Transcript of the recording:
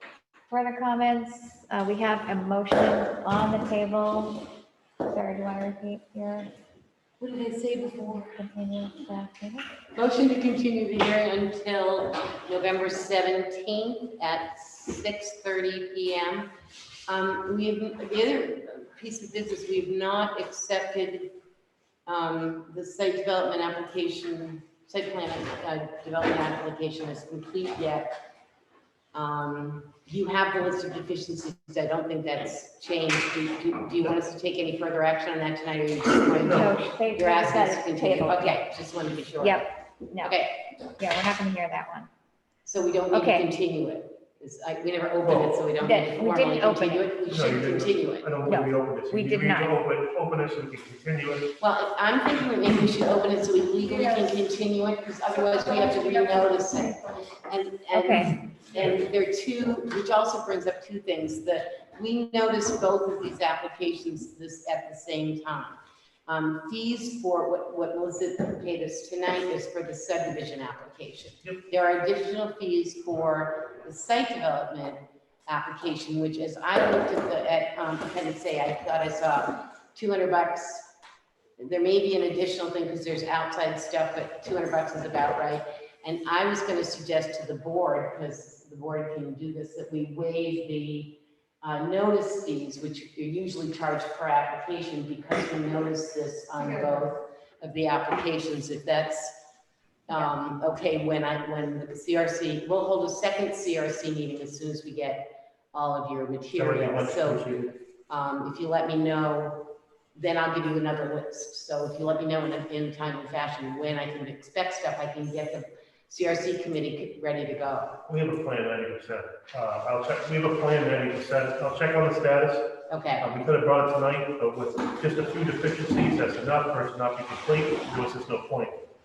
further comments, uh, we have a motion on the table. Sarah, do you want to repeat your What did I say before? continued staff meeting? Motion to continue the hearing until November 17th at 6:30 PM. Um, We have, the other piece of business, we've not accepted um, the site development application, site plan uh, development application is complete yet. Um, You have the list of deficiencies. I don't think that's changed. Do- Do do you want us to take any further action on that tonight? or you just want to- No, they- You're asking us to that's continue, tabled. okay, just wanted to be sure. Yep, no, Okay, yeah, we're not going to hear that one. so we don't need to Okay. continue it. It's- I- We never opened it, so we don't That- need to we formally didn't open continue it. We No, should you didn't. continue it. I don't No, think we opened it. so we you did need to not. Open, open it so we can continue it. Well, I'm thinking that maybe we should open it so we legally can continue it, because otherwise we have to renotice it. And, Okay. and, and there are two, which also brings up two things, that we noticed both of these applications this, at the same time. Um, fees for what, what Melissa paid us tonight is for the subdivision application. Yep. There are additional fees for the site development application, which as I looked at the, at, um, appendix A, I thought I saw two hundred bucks. There may be an additional thing, because there's outside stuff, but two hundred bucks is about right. And I was gonna suggest to the board, because the board can do this, that we waive the uh, notice fees, which are usually charged per application, because we notice this on both of the applications, if that's um, okay, when I, when the CRC, we'll hold a second CRC meeting as soon as we get all of your material. So, um, if you let me know, then I'll give you another list. So if you let me know in a, in a timely fashion when I can expect stuff, I can get the CRC committee ready to go. We have a plan ninety percent. Uh, I'll check, we have a plan ninety percent. I'll check on the status. Okay, Uh, we could have brought it tonight, but with just a few deficiencies, that's enough for it to not be complete. There was just no point.